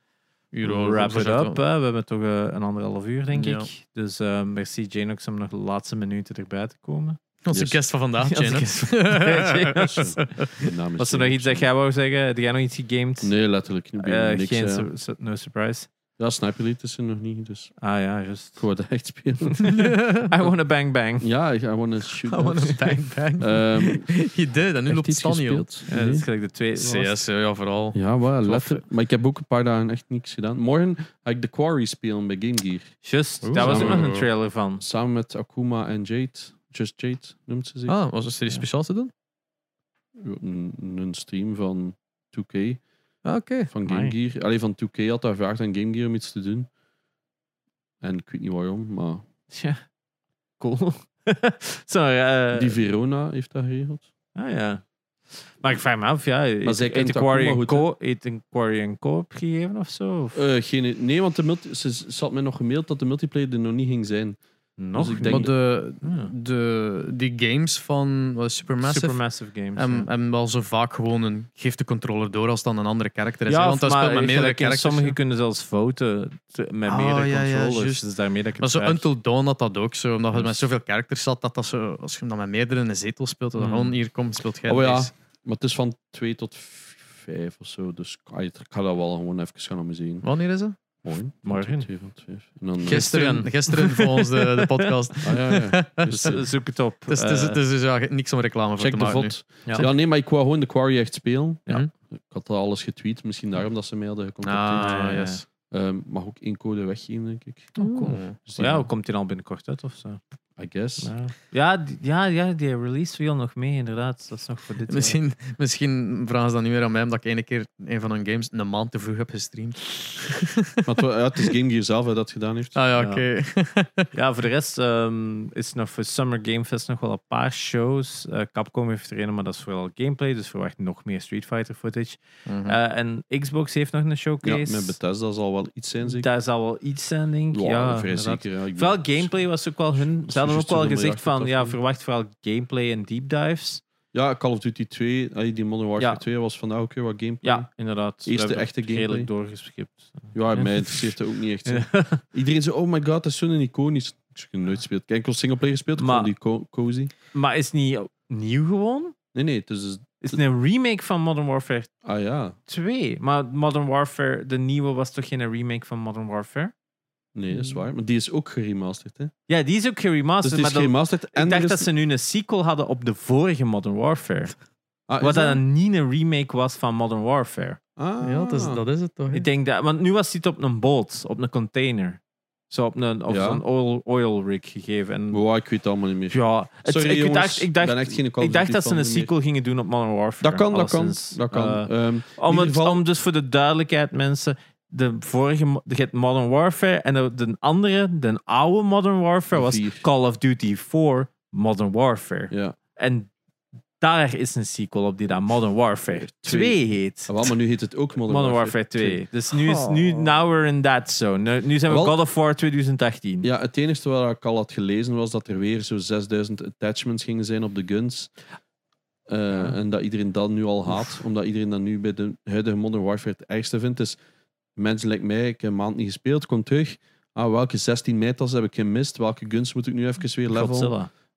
Uur over wrap it zitten. up. hè. We hebben toch eh, een anderhalf uur, denk Ja. ik. Dus eh, merci Janox om nog de laatste minuten erbij te komen. Onze Yes. guest van vandaag, Ja, Jane. onze guest van Mijn naam is Was er nog James. iets dat jij wou zeggen? Heb jij nog iets gegamed? Nee, letterlijk. niet Eh, niks, geen ja. sur- sur- no surprise. Ja, Sniper Elite is er nog niet, dus Ah ja, rust. ik wou dat echt spelen. I wanna bang bang. ja, ik- I wanna shoot. I want bang bang. Ehm, Oh, Je deed dat, nu echt loopt iets Stanio. gespeeld? Ja, Nee. dat is gelijk de tweede. CS, ja, vooral. Ja, wel, Klopt. letterlijk. Maar ik heb ook een paar dagen echt niks gedaan. Morgen ga ik The Quarry spelen bij Game Gear. Just, Oeh. daar was ook nog Samen. een trailer van. Samen met Akuma en Jade. Just Jade noemt ze zich. Ah, was er iets Ja. speciaals te doen? Een, een stream van 2K. Ah, oké. Van Game Amai. Gear. Allee, van 2K had daar gevraagd aan Game Gear om iets te doen. En ik weet niet waarom, maar... Tja, cool. Sorry. eh, Die Verona heeft dat geregeld. ah, ja. Maar ik vraag me af, ja, eet, zij eet kent een Takuma quarry en goed, co eet een quarry en koop gegeven of zo? Of Eh, geen, nee, want de multi, ze ze had mij nog gemaild dat de multiplayer er nog niet ging zijn. nog? ik Maar denk- de, Ja. de, die games van wat is Supermassive, Ehm, Supermassive Games. hebben, ja. hebben wel zo vaak gewoon een... Geef de controller door als het dan een andere karakter is. hè, Ja, want dat maar speelt met gelijk meerdere in characters. Sommigen hè. kunnen zelfs fouten te- met Ah, meerdere ja, ja, controllers. juist. dus daarmee dat ik Maar het zo vraag. Until Dawn had dat ook zo. Omdat je Dus- met zoveel characters zat, dat, dat zo, als je hem dan met meerdere in een zetel speelt, dat Hmm. gewoon hier komt, speelt jij Oh ja. deze. Maar het is van 2 tot 5 of zo. Dus ik ah, ik ga dat wel gewoon even gaan omzien. Wanneer is het? Mooi. Morgen. Twee van vijf. En dan, eh, Gisteren, Gisteren. gisteren volgens de, de podcast. Ah, ja, ja. Dus, Dus, eh, eh, zoek het op. Dus, eh, dus, dus, ja, niks om reclame voor check te de maken. nu. vod. nu. Ja. Ja. nee, maar ik wou gewoon de Quarry echt spelen. Ja. Ik had al alles getweet, misschien daarom dat ze mij hadden gecontacteerd. Ah, Ah, ja. yes. Ehm, mag ook incoden weggeven, denk ik. Oh, cool. Cool. Dus die- Ja, hoe komt die al binnenkort uit of zo? I guess. Ja, ja, die- ja, ja die release viel nog mee, inderdaad. Dat is nog voor dit jaar. Misschien, misschien vragen ze dan nu weer aan mij omdat ik ene keer een van hun games een maand te vroeg heb gestreamd. Maar het, wa- ja, het is Game Gear zelf hè, dat het gedaan heeft. Ah ja, Ja. oké. Ja, voor de rest ehm, is er nog voor Summer Game Fest nog wel een paar shows. Eh, Capcom heeft er een, maar dat is vooral gameplay, dus verwacht nog meer Street Fighter footage. Mhm. Eh, en Xbox heeft nog een ja, showcase. met Bethesda zal wel iets zijn, zeker? Daar zal wel iets zijn, denk ik. Ja, Ja, vrij inderdaad. zeker. Ja, ik Vooral bedoel- gameplay was ook wel hun. is Ze hadden ook juist wel een gezegd miljard van, ja, aflevering. verwacht vooral gameplay en deep dives. Ja, Call of Duty 2, eh, die Modern Warfare Ja. 2 was vandaag ook weer wat gameplay. Ja, inderdaad. Eerste We hebben echte het Redelijk doorgeschipt. Ja, Ja. mij interesseert dat ook niet echt. hè. Iedereen zei, oh my god, dat is zo'n iconisch. Ik heb nooit gespeeld. Ik heb enkel singleplayer gespeeld, ik Maar- vond die co- cozy. Maar is het niet nieuw gewoon? Nee, nee, het is... Is het een remake van Modern Warfare Ah ja, 2? Maar Modern Warfare, de nieuwe, was toch geen remake van Modern Warfare? nee, dat is waar. Maar die is ook geremasterd, hè. Ja, die is ook Dus geremasterd. die is Hmm. Ah, maar dan- geremasterd en... ik er dacht is- dat ze nu een sequel hadden op de vorige Modern Warfare. Ah, Wat is dat- dat dan niet een remake was van Modern Warfare. Ah. Ja, dat is, dat is het toch? hè? Ik denk dat, want nu was dit op een boot, op een container. Zo op een, of Ja. zo'n oil, oil rig gegeven. En, Maar waar, ik weet het allemaal niet meer. ja, het- Sorry, ik, jongens, dacht, ik dacht, ben echt geen Call of ik dacht Duty dat ze fan een meer. sequel gingen doen op Modern Warfare. Dat kan, dat kan. alleszins. Dat kan. Eh, Ehm, om ieder het, geval- om dus voor de duidelijkheid, mensen. De vorige, mo- je hebt Modern Warfare en de, de andere, de oude Modern Warfare, was Vier. Call of Duty 4 Modern Warfare. ja. En daar is een sequel op die dan Modern Warfare 2 Twee. heet. Ah, wel, maar nu heet het ook Modern, Modern Warfare 2. Dus nu is nu, Oh. now we're in that zone. Nu, nu zijn we Wel- God of War 2018. Ja, het enige wat ik al had gelezen was dat er weer zo'n 6000 attachments gingen zijn op de guns. Eh, En dat iedereen dat nu al haat, omdat iedereen dat nu bij de huidige Modern Warfare het ergste vindt. Dus mensen like mij, ik heb een maand niet gespeeld, kom terug. Ah, welke 16 meters heb ik gemist? Welke guns moet ik nu even weer level? Godzilla.